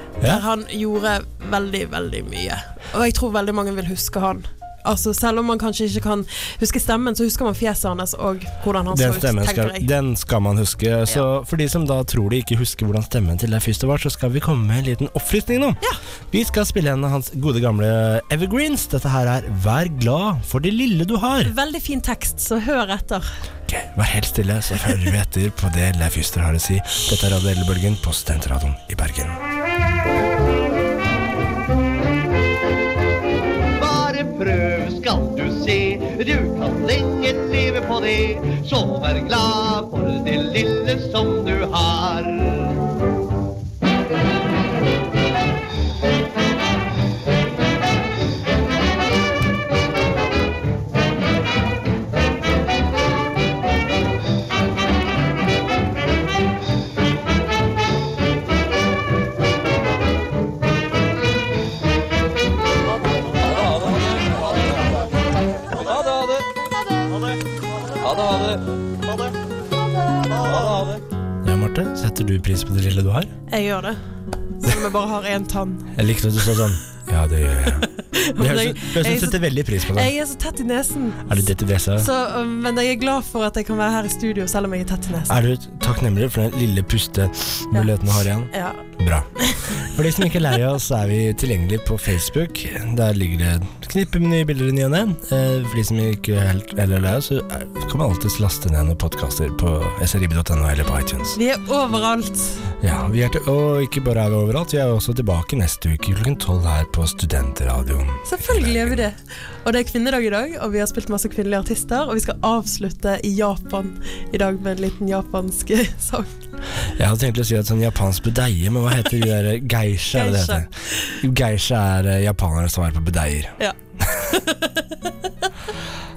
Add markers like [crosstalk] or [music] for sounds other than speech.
Ja. Der han gjorde veldig, veldig mye. Og jeg tror veldig mange vil huske han. Altså, selv om man kanskje ikke kan huske stemmen, så husker man fjeset hans og hvordan han så Den ut. stemmen tenker skal, jeg. den skal man huske. Så for de som da tror de ikke husker hvordan stemmen til Leif Juster var, så skal vi komme med en liten oppfriskning nå. Ja. Vi skal spille en av hans gode gamle evergreens. Dette her er Vær glad for det lille du har. Veldig fin tekst, så hør etter. Ok, Vær helt stille, så følger vi etter på det Leif Juster har å si. Dette er Radio Ellebølgen på Studentradioen i Bergen. Bare prøv skal du se, du kan lenge leve på det. Så vær glad for det lille som du har. Ja, Marte, setter du pris på det lille du har? Jeg gjør det. Selv om jeg bare har én tann. Jeg likte at du sa sånn. Ja, det gjør [laughs] jeg. Det høres Jeg- ut det høres ut som jeg- du setter veldig pris på det. Jeg er så tett i nesen, Er du dette så, øh, men jeg er glad for at jeg kan være her i studio selv om jeg er tett i nesen. Er du takknemlig for den lille pustemuligheten du har igjen? Ja. Bra. For de som ikke er lei av oss, så er vi tilgjengelig på Facebook. Der ligger det et knippe med nye bilder i ny og ne. Eh, For de som ikke er helt eller er lei av oss, så er- kan man alltids laste ned noen podkaster på srib.no eller på iTunes. Vi er overalt. Ja, vi er til, og ikke bare er vi overalt, vi er også tilbake neste uke klokken tolv her på Studentradioen. Selvfølgelig gjør vi det. Og det er kvinnedag i dag, og vi har spilt masse kvinnelige artister. Og vi skal avslutte i Japan i dag med en liten japansk [laughs] sang. Jeg hadde tenkt å si at sånn japansk budeie, men hva heter de [laughs] der geisha? er det det heter? Geisha er eh, japanere som er på budeier. Ja. [laughs]